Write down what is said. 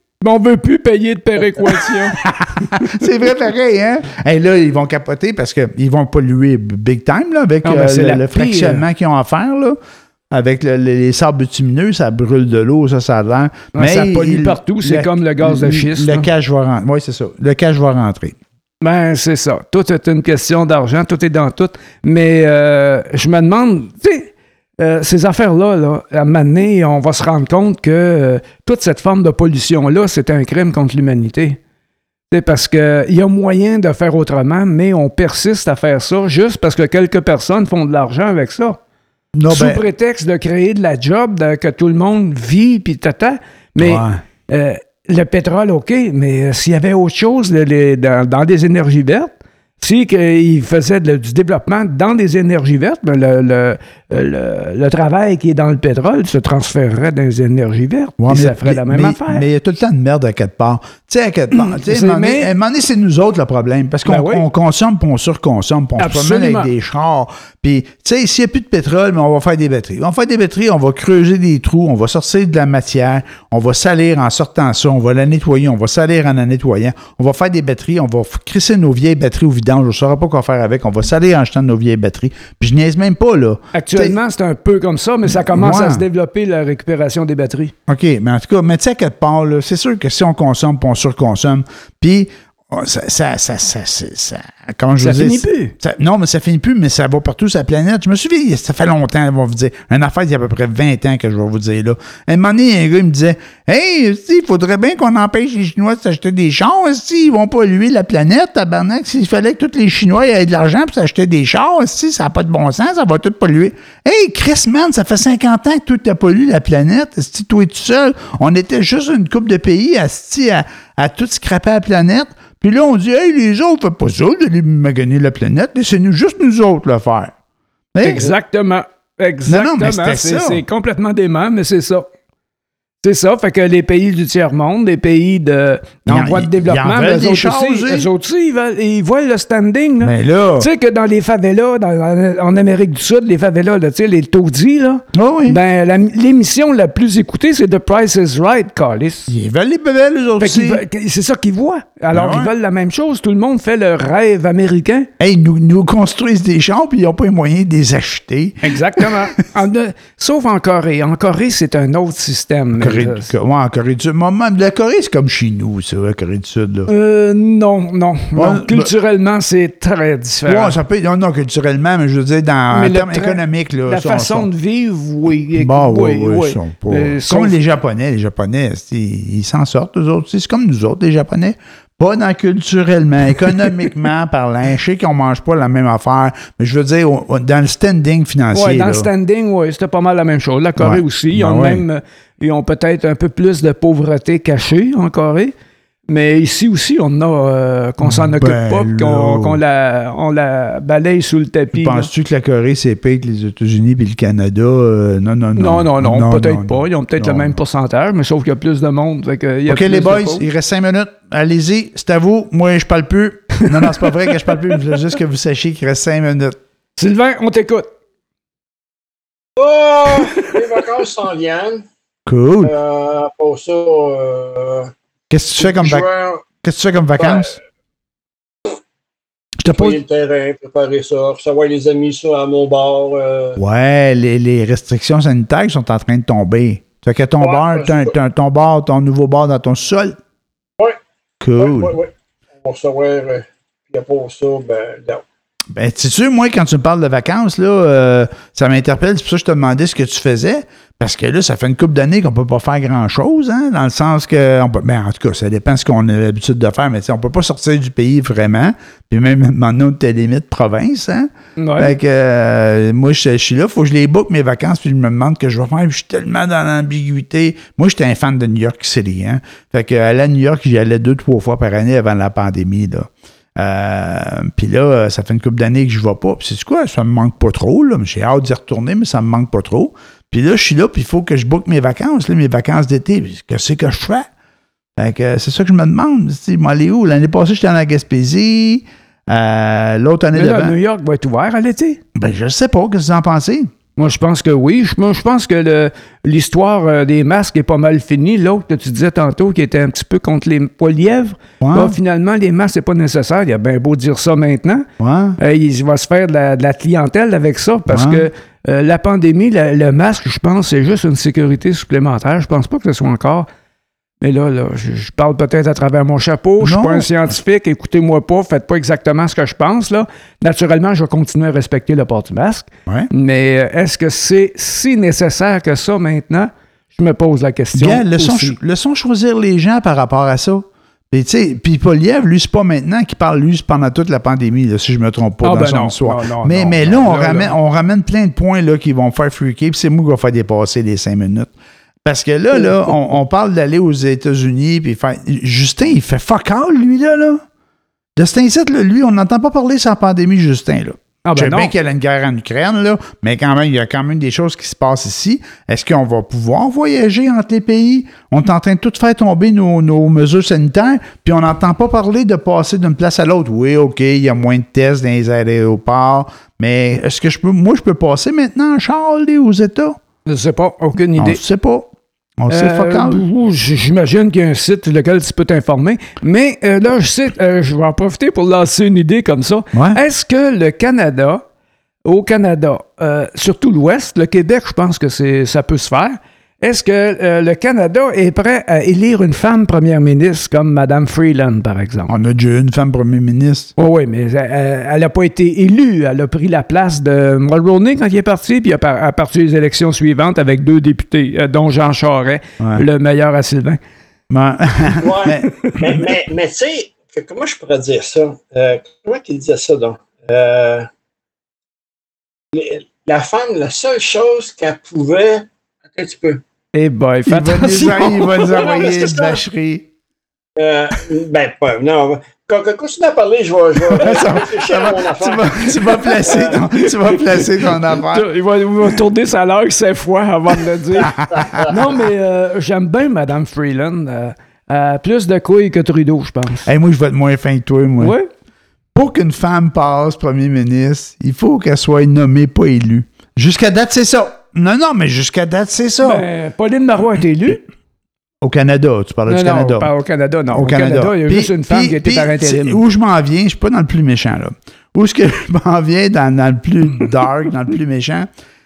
Mais on veut plus payer de péréquation. c'est vrai pareil, hein? Et là, ils vont capoter parce qu'ils vont polluer b- big time là, avec Non, mais euh, Ah, ben, c'est le, la le pire. fractionnement qu'ils ont à faire. Là. Avec le- le- les sables bitumineux, ça brûle de l'eau, ça, ça a l'air. Ouais, ça pollue partout, c'est le- comme le gaz de schiste, Le là. cash va rentrer. Oui, c'est ça. Le cash va rentrer. Ben, c'est ça. Tout est une question d'argent, tout est dans tout. Mais euh, je me demande, tu sais, euh, ces affaires-là, là, à un moment donné, on va se rendre compte que euh, toute cette forme de pollution-là, c'est un crime contre l'humanité. Tu sais, Parce qu'il y a moyen de faire autrement, mais on persiste à faire ça juste parce que quelques personnes font de l'argent avec ça. Non, Sous ben, prétexte de créer de la job, de- que tout le monde vit, puis tata. Mais Ouais. euh, le pétrole, OK, mais euh, s'il y avait autre chose le- le- dans, dans des énergies vertes, si qu'ils faisaient de- du développement dans des énergies vertes, ben, le, le- euh, le- le travail qui est dans le pétrole se transférerait dans les énergies vertes. Ouais, puis mais- ça ferait la même mais- affaire. Mais il y a tout le temps de merde à quelque part. Tu sais, à quelque part. tu sais, à C'est- un moment donné- mais- à un moment donné, c'est nous autres le problème. Parce qu'on Ben oui. on consomme, puis on surconsomme, puis on se promène Absolument. avec des chars. Puis, tu sais, s'il n'y a plus de pétrole, mais on va faire des batteries. On va faire des batteries, on va creuser des trous, on va sortir de la matière, on va salir en sortant ça, on va la nettoyer, on va salir en la nettoyant, on va faire des batteries, on va f- crisser nos vieilles batteries au vidange, on ne saura pas quoi faire avec, on va salir en jetant nos vieilles batteries. Puis je niaise même pas, là. Actuellement, c'est un peu comme ça, mais ça commence Ouais. à se développer, la récupération des batteries. OK, mais en tout cas, mais tu sais, à quelque part, là, c'est sûr que si on consomme, puis on surconsomme, puis on- ça, ça, ça, ça, ça, ça, comment je Ça vous dis, finit ça- plus. ça- non, mais ça finit plus, mais ça va partout sur la planète. Je me souviens, ça fait longtemps, ils vont vous dire, une affaire d'il y a à peu près 20 ans que je vais vous dire, là. À un moment donné, un gars, il me disait, « Hey, si, il faudrait bien qu'on empêche les Chinois de s'acheter des chars, si, ils vont polluer la planète, tabarnak, s'il fallait que tous les Chinois aient de l'argent pour s'acheter des chars, si, ça n'a pas de bon sens, ça va tout polluer. » Hey, Chris, man, ça fait 50 ans que tout a pollué la planète, si, toi et tout seul, on était juste une coupe de pays, esti, à, à tout scraper la planète, puis là, on dit, hey, les autres, faites pas ça de maganer la planète, laissez-nous juste nous autres le faire. Hein? Hey, Exactement. Exactement. Eh, Non, non, mais c'était c'est, ça. c'est complètement dément, mais c'est ça. C'est ça. Fait que les pays du tiers-monde, les pays de, Ils en en- voie de ils- ils développement, en veulent ben, des eux autres choses, aussi, hein. eux autres aussi, ils, veulent- ils voient le standing. là. Mais là. Tu sais que dans les favelas, dans- en- en Amérique du Sud, les favelas, là, tu sais, les taudis, là, Ah oui. ben, la- l'émission la plus écoutée, c'est The Price is Right, Carlis. Ils veulent les bébelles, eux Fait qu'ils aussi. veulent- que- c'est ça qu'ils voient. Alors, Ah ouais. ils veulent la même chose. Tout le monde fait le rêve américain. Hey, nous, nous construisent des champs, puis ils n'ont pas les moyens de les acheter. Exactement. En- euh, sauf en Corée. En Corée, c'est un autre système. Corée, Euh, du- ouais, en Corée du Sud. Moi, même, la Corée, c'est comme chez nous, ça, la Corée du Sud. Là. euh, non, non, non. ben- Culturellement, c'est très différent. Ouais, ça peut, non, non, culturellement, mais je veux dire, dans Mais en le termes tra- économiques. Là, La ça, on- façon on- de vivre, oui. Bon, oui, oui, oui, oui. Bah ils sont pas- Euh, Comme sauf- les Japonais, les Japonais, c'est- ils s'en sortent, eux autres. C'est comme nous autres, les Japonais. Pas dans culturellement, économiquement parlant. Je sais qu'on mange pas la même affaire, mais je veux dire, au- au- dans le standing financier. Ouais, dans là. le standing, oui, c'était pas mal la même chose. La Corée Ouais. aussi, ils ont, Ben le même, ils ont peut-être un peu plus de pauvreté cachée en Corée. Mais ici aussi, on en a euh, qu'on s'en occupe pas, puis Ben, qu'on là. qu'on la, on la balaye sous le tapis. là. Penses-tu que la Corée, c'est pire que les États-Unis puis le Canada? Euh, non, non, non. Non, non, non, peut-être non, pas. Ils ont peut-être non. le même pourcentage, mais sauf qu'il y a plus de monde. fait que il y a OK, plus les de boys, pauvres. il reste cinq minutes. Allez-y, c'est à vous. Moi, je parle plus. Non, non, c'est pas vrai que je parle plus. Je veux juste que vous sachiez qu'il reste cinq minutes. Sylvain, on t'écoute. Oh! Les vacances s'en viennent. Cool. Euh, pour ça, euh, Qu'est-ce que tu fais comme, vac- joueur, qu'est-ce que tu fais comme vacances? Je te pose. nettoyer le terrain, préparer ça, recevoir les amis ça à mon bord. euh, Ouais, les, les restrictions sanitaires sont en train de tomber. Fait que ton Ouais, ben, bar, parce ton, que- ton, ton bar, ton nouveau bar dans ton sol. Ouais. Cool. ouais, ouais, ouais. On va recevoir. euh, puis pour ça, ben, là, Ben, tu sais, moi, quand tu me parles de vacances, là, euh, ça m'interpelle. C'est pour ça que je te demandais ce que tu faisais. Parce que là, ça fait une couple d'années qu'on peut pas faire grand-chose, hein, dans le sens que... On peut, ben, en tout cas, ça dépend ce qu'on a l'habitude de faire, mais tu sais, on peut pas sortir du pays vraiment. Puis même, maintenant, on était limite province, hein. Ouais. Fait que euh, moi, je, je suis là, faut que je les book mes vacances, puis je me demande que je vais faire. puis Je suis tellement dans l'ambiguïté. Moi, j'étais un fan de New York City. Hein? Fait que aller à New York, j'y allais deux, trois fois par année avant la pandémie. Là. Euh, puis là, euh, ça fait une couple d'années que je vais pas. Puis c'est quoi? Ça me manque pas trop. là. J'ai hâte d'y retourner, mais ça me manque pas trop. Puis là, je suis là, puis il faut que je book mes vacances, là, mes vacances d'été. Puis Qu'est-ce que je fais? Fait que euh, c'est ça que je me demande. Tu sais, moi, aller où? L'année passée, j'étais en la Gaspésie. Euh, L'autre année Mais là, d'avant- New York va être ouvert à l'été. ben, je sais pas, qu'est-ce que vous en pensez? Moi, je pense que oui. Je, moi, je pense que le- l'histoire euh, des masques est pas mal finie. L'autre que tu disais tantôt qui était un petit peu contre les poilièvres, Ouais. bah, finalement, les masques, c'est pas nécessaire. Il y a bien beau dire ça maintenant. Ouais. Euh, il va se faire de la, de la clientèle avec ça parce Ouais. que euh, la pandémie, la- le masque, je pense, c'est juste une sécurité supplémentaire. Je pense pas que ce soit encore. Mais là, là, je, je parle peut-être à travers mon chapeau. Je suis Non. pas un scientifique. Écoutez-moi pas. Faites pas exactement ce que je pense. Là. Naturellement, je vais continuer à respecter le port du masque. Ouais. Mais euh, est-ce que c'est si nécessaire que ça maintenant? Je me pose la question. Bien, leçon, aussi. cho- leçon choisir les gens par rapport à ça. Puis, tu sais, puis Poliev, lui, c'est pas maintenant qu'il parle, lui, c'est pendant toute la pandémie, là, si je me trompe pas, Ah, dans ben son non, histoire. non, non, mais non, mais là, non, on, là, ramène, là. on ramène plein de points là, qui vont faire freaker, puis c'est moi qui va faire dépasser les cinq minutes. Parce que là, là, on, on parle d'aller aux États-Unis, puis faire- Justin, il fait fuck all, lui, là, là. De cet incite, là, lui, on n'entend pas parler sans pandémie, Justin. Là. Ah Je sais ben non. bien qu'il y a une guerre en Ukraine, là, mais quand même, il y a quand même des choses qui se passent ici. Est-ce qu'on va pouvoir voyager entre les pays? On est en train de tout faire tomber nos, nos mesures sanitaires, puis on n'entend pas parler de passer d'une place à l'autre. Oui, OK, il y a moins de tests dans les aéroports, mais est-ce que je peux, moi, je peux passer maintenant à Charles et aux États? Je sais pas, aucune On ne idée. sait pas. On sait Euh, pas quand. ou- j- J'imagine qu'il y a un site sur lequel tu peux t'informer. Mais euh, là, je sais, euh, je vais en profiter pour lancer une idée comme ça. Ouais. Est-ce que le Canada, au Canada, euh, surtout l'Ouest, le Québec, je pense que c'est ça peut se faire. Est-ce que euh, le Canada est prêt à élire une femme première ministre comme Mme Freeland, par exemple? Oh On a déjà eu une femme premier ministre. Oui, oui, mais euh, elle n'a pas été élue. Elle a pris la place de Mulroney quand il est parti, puis elle a par- elle a parti les élections suivantes avec deux députés, euh, dont Jean Charest, Ouais. le meilleur à Sylvain. Ben, Ouais. mais mais, mais tu sais, que- comment je pourrais dire ça? Euh, comment qu'il disait ça donc? Euh, les- la femme, la seule chose qu'elle pouvait. Attends un petit peu. Eh boy, fais il, va nous, attention. il va nous Non, mais envoyer c'est une ça. vacherie. Euh, ben, pas. Non, quand, quand continue à parler, je vais. Je vais Ça va- je vais ça chercher va- mon tu, affaire. vas, tu vas placer ton, tu vas placer ton affaire. Il va, il va tourner sa langue cinq fois avant de le dire. non, mais euh, j'aime bien Mme Freeland. euh, euh, plus de couilles que Trudeau, je pense. Hey, moi, je vais être moins fin que toi, moi. Ouais. Pour qu'une femme passe premier ministre, il faut qu'elle soit nommée, pas élue. Jusqu'à date, c'est ça. Non, non, mais jusqu'à date, c'est ça. Ben, Pauline Marois est élue. Au Canada, tu parlais Non, du non, Canada. pas au Canada, non. Au Canada. il y a Puis- juste une femme puis- qui était puis, par c'est- intérim. Où je m'en viens, je suis pas dans le plus méchant, là. Où est-ce que je m'en viens dans, dans le plus dark, dans le plus méchant,